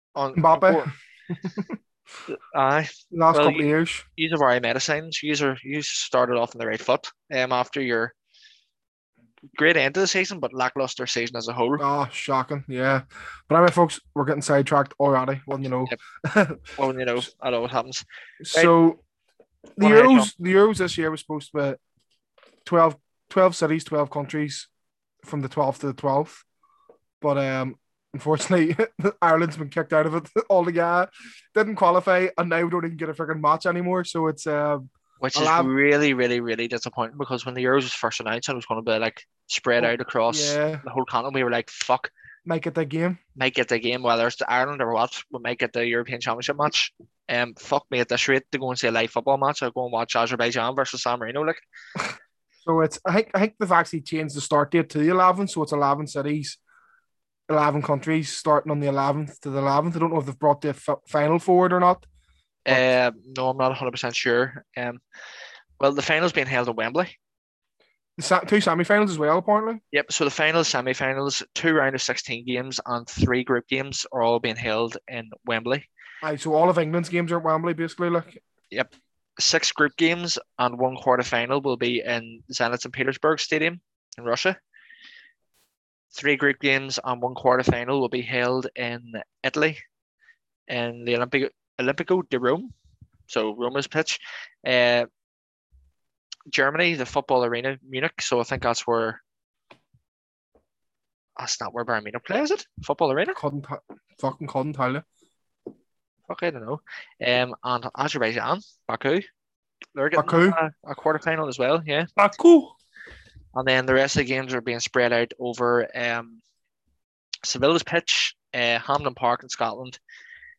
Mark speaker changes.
Speaker 1: on
Speaker 2: Mbappe.
Speaker 1: Aye,
Speaker 2: Last
Speaker 1: Well,
Speaker 2: couple
Speaker 1: you-
Speaker 2: of years.
Speaker 1: use of our medicines. Use are you started off on the right foot. Um, after your great end of the season, but lackluster season as a whole.
Speaker 2: Ah, shocking. Yeah. But anyway, folks, we're getting sidetracked already. Well, you know.
Speaker 1: Well, you know, I know what happens.
Speaker 2: so the
Speaker 1: Go ahead, Tom.
Speaker 2: Euros the Euros this year was supposed to be 12, 12 cities, 12 countries from the 12th to the 12th. But um unfortunately Ireland's been kicked out of it altogether. Didn't qualify and now we don't even get a freaking match anymore. So it's um
Speaker 1: Which
Speaker 2: I'll
Speaker 1: is
Speaker 2: have-
Speaker 1: really, really, really disappointing because when the Euros was first announced, it was going to be like spread out across
Speaker 2: Oh, yeah,
Speaker 1: the whole continent. We were like, "Fuck,
Speaker 2: make it the game.
Speaker 1: might get the game, whether it's to Ireland or what. We might get the European Championship match." Um, fuck me at this rate to go and see a live football match. I'll go and watch Azerbaijan versus San Marino. Like,
Speaker 2: So it's I think I think they've actually changed the start date to the eleventh, so it's eleven cities, eleven countries starting on the eleventh to the eleventh. I don't know if they've brought the f- final forward or not. But-
Speaker 1: um, no, I'm not 100 percent sure. Um, well, the final's being held at Wembley.
Speaker 2: The sa- two semi-finals as well, apparently.
Speaker 1: Yep. So the finals, semi-finals, two round of sixteen games, and three group games are all being held in Wembley.
Speaker 2: Aye, so all of England's games are at Wembley, basically. Like,
Speaker 1: Six group games and one quarter final will be in Zenit St. Petersburg Stadium in Russia. Three group games and one quarter final will be held in Italy, in the Olympic Olympico de Rome, so Roma's pitch. Uh, Germany, the football arena, Munich. So I think that's where That's not where Barmino plays it. Football Arena.
Speaker 2: Couldn't t- fucking couldn't tell you.
Speaker 1: Okay, I don't know. Um, and Azerbaijan, Baku. They're getting
Speaker 2: Baku.
Speaker 1: A, a quarter final as well. Yeah.
Speaker 2: Baku.
Speaker 1: And then the rest of the games are being spread out over um, Sevilla's pitch, uh, Hampden Park in Scotland,